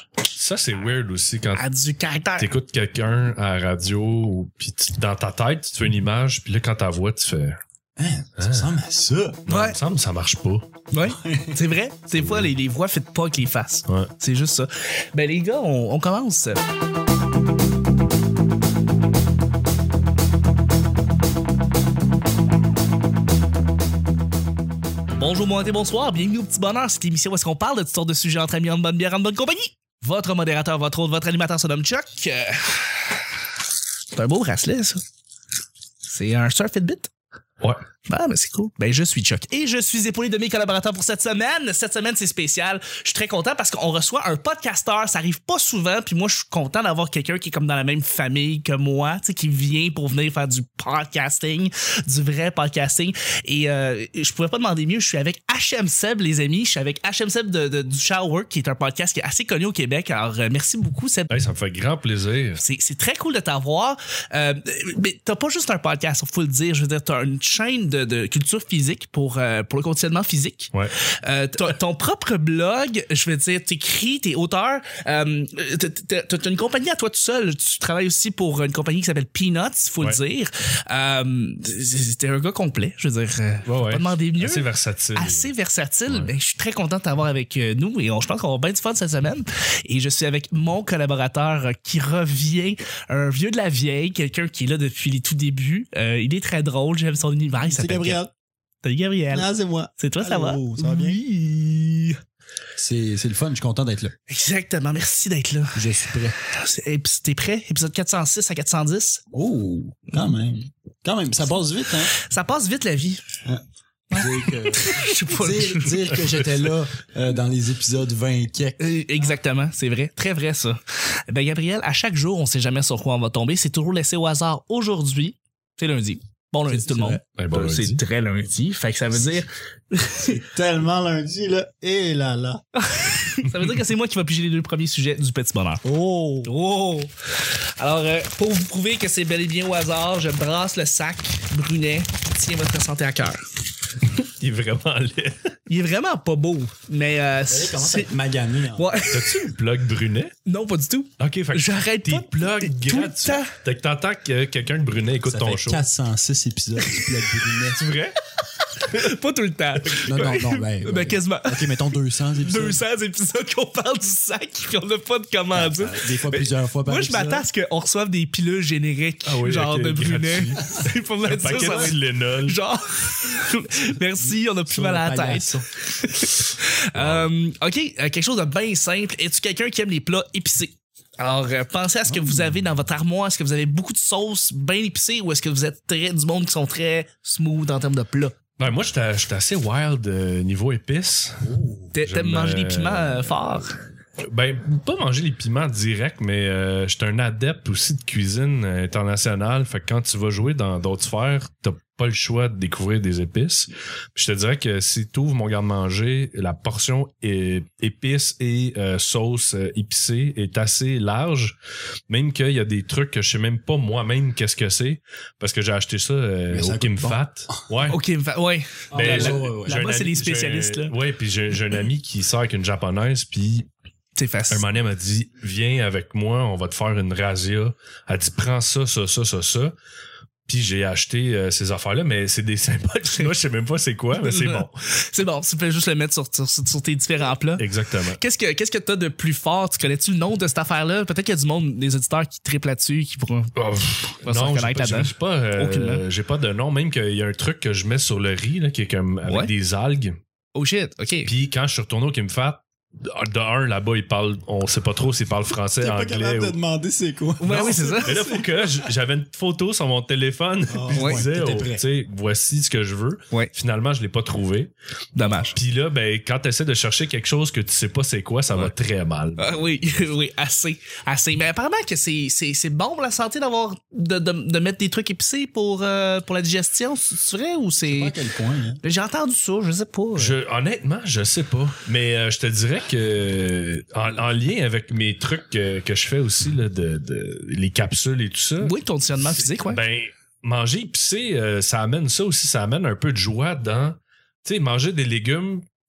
Ça, c'est weird aussi quand elle a du caractère. t'écoutes quelqu'un à la radio, ou- puis tu- dans ta tête, tu te fais une image, puis là, quand ta voix, tu fais. Hein, ça ressemble à ça. Non, Ouais. il me semble que ça marche pas. Ouais, c'est vrai. Des fois, les, les voix ne pas avec les faces. Ouais. C'est juste ça. Ben les gars, on, on commence. Bonjour, bon matin, bonsoir. Bienvenue au Petit Bonheur, cette émission où est-ce qu'on parle de toutes sortes de sujets entre amis, en bonne bière, en bonne compagnie. Votre modérateur, votre hôte, votre animateur se nomme Chuck. Euh, C'est un beau bracelet, ça. C'est un Sir Fitbit. Ouais. Ah, mais c'est cool. Ben, je suis Chuck. Et je suis épaulé de mes collaborateurs pour cette semaine. Cette semaine, c'est spécial. Je suis très content parce qu'on reçoit un podcasteur. Ça arrive pas souvent. Puis moi, je suis content d'avoir quelqu'un qui est comme dans la même famille que moi, tu sais, qui vient pour venir faire du podcasting, du vrai podcasting. Et euh, je pouvais pas demander mieux. Je suis avec HM Seb, les amis. Je suis avec HM Seb de, de- du Shower, qui est un podcast qui est assez connu au Québec. Alors, euh, merci beaucoup, Seb. Hey, ça me fait grand plaisir. C'est c'est très cool de t'avoir. Euh, mais t'as pas juste un podcast, faut le dire. Je veux dire, t'as une chaîne de, de culture physique pour, euh, pour le conditionnement physique. Ouais. Euh, t'as ton propre blog, je veux dire, t'écris, t'es auteur. Euh, t'as- t'as t'as une compagnie à toi tout seul. Tu travailles aussi pour une compagnie qui s'appelle Peanuts, faut Ouais. le dire. Euh, T'es un gars complet, je veux dire. euh, Ouais, ouais. Pas demander mieux Assez versatile. assez versatile. Ben, je suis très content de t'avoir avec euh, nous et on, je pense qu'on va bien du fun cette semaine. Et je suis avec mon collaborateur euh, qui revient, un vieux de la vieille, quelqu'un qui est là depuis les tout débuts. Euh, il est très drôle, j'aime son univers. il C'est s'appelle Gabriel. Ga- Salut Gabriel. Non, c'est moi. C'est toi, ça va? Allô, ça va bien? Oui. C'est c'est le fun, je suis content d'être là. Exactement, merci d'être là. Je suis prêt. C'est- et puis, T'es prêt? Épisode 406 à 410. Oh, quand même. Quand même, ça passe vite, hein? Ça passe vite la vie. Dire que, Je sais pas. dire, dire que j'étais là euh, dans les épisodes 20 quelques. Euh, Exactement, c'est vrai. Très vrai, ça. Ben, Gabriel, à chaque jour, on sait jamais sur quoi on va tomber. C'est toujours laissé au hasard. Aujourd'hui, c'est lundi. Bon lundi, C'est tout le monde. vrai. Ben, bon, c'est lundi. très lundi. Fait que ça veut dire, Tellement lundi, là. Et là là. ça veut dire que c'est moi qui va piger les deux premiers sujets du petit bonheur. Oh! Oh! Alors, euh, pour vous prouver que c'est bel et bien au hasard, je brasse le sac brunet. Tiens votre santé à cœur. Il est vraiment laid. Il est vraiment pas beau, mais euh, Elle commence à c'est... être maganée. hein. Ouais. T'as-tu une plug brunet? non, pas du tout. Ok, fait que J'arrête tes pas. plugs tout le gratuits. temps. Fait que t'entends que quelqu'un de brunet écoute Ça ton fait show. 406 épisodes du Club Brunet. C'est vrai? Pas tout le temps. Non, non, non, ben. Ben, ben, quasiment. Ok, mettons 200 épisodes. 200 épisodes qu'on parle du sac puis on n'a pas de commande. Ah, bah, Des fois, plusieurs fois par Moi, je épisode. m'attends à ce qu'on reçoive des pilules génériques, Ah oui, genre ok, de Brunet. gratuit. C'est pour me Un dire paquet ça. va de être- Tylenol. Genre, merci, on a plus Sur mal à le la tête. paillasson. Euh, ok, euh, quelque chose de bien simple. Es-tu quelqu'un qui aime les plats épicés? Alors, euh, pensez à ce que vous avez dans votre armoire. Est-ce que vous avez beaucoup de sauces bien épicées ou est-ce que vous êtes très, du monde qui sont très smooth en termes de plats? Ben, moi, j'étais j'étais assez wild euh, niveau épices. T'a- J'aime, T'aimes manger des euh, piments euh, forts? Ben, pas manger les piments directs, mais euh, j'étais un adepte aussi de cuisine euh, internationale. Fait que quand tu vas jouer dans d'autres sphères, t'as pas le choix de découvrir des épices. Puis je te dirais que si t'ouvres mon garde-manger, la portion é- épices et euh, sauce euh, épicée est assez large. Même qu'il y a des trucs que je sais même pas moi-même qu'est-ce que c'est. Parce que j'ai acheté ça, euh, Mais ça au coûte Kim bon. Fat. Ouais. Ok, fa- ouais. Ben, Ah, là- ouais, ouais, ouais. j'ai Là-bas, un c'est ami- les spécialistes, j'ai un- là. Ouais, puis j'ai j'ai un ami qui sort avec une japonaise, puis C'est un facile. moment donné, elle m'a dit Viens avec moi, on va te faire une razzia. Elle dit Prends ça, ça, ça, ça, ça. Puis j'ai acheté euh, ces affaires-là, mais c'est des symboles chinois, je sais même pas c'est quoi, mais Ah, ben, c'est bon. C'est bon, tu peux juste le mettre sur, sur, sur tes différents plats. Exactement. Qu'est-ce que qu'est-ce que t'as de plus fort? Tu connais-tu le nom de cette affaire-là? Peut-être qu'il y a du monde, des auditeurs qui triplent là-dessus, qui pourront. Oh, pff, On va se non, j'ai reconnaître pas, là-dedans. j'ai pas, euh, Aucunement. j'ai pas de nom, même qu'il y a un truc que je mets sur le riz, là, qui est comme avec Ouais. des algues. Oh shit, ok. Puis quand je suis retourné au Kim Fat, de un, là-bas, ils parlent, on sait pas trop s'ils parlent français, T'es pas anglais capable de ou. demander c'est quoi. Ouais, oui, c'est ça. Mais là, faut que j- j'avais une photo sur mon téléphone. Ah, puis je ouais, disais, t'étais oh, prêt. tu sais, voici ce que je veux. Ouais. Finalement, je l'ai pas trouvé. Dommage. Puis là, ben, quand t'essaies de chercher quelque chose que tu sais pas c'est quoi, ça va très mal. Ah oui, oui, assez, assez. Mais apparemment que c'est, c'est, c'est bon pour la santé d'avoir de, de, de mettre des trucs épicés pour, euh, pour la digestion, c'est vrai ou Pas à c'est... quel point, hein. J'ai entendu ça, je sais pas. Je, honnêtement, je sais pas. Mais euh, je te dirais que en, en lien avec mes trucs que, que je fais aussi, là, de, de- les capsules et tout ça. Oui, conditionnement physique, ouais. Ben, manger épicé, euh, ça amène ça aussi, ça amène un peu de joie dans. Tu sais, manger des légumes,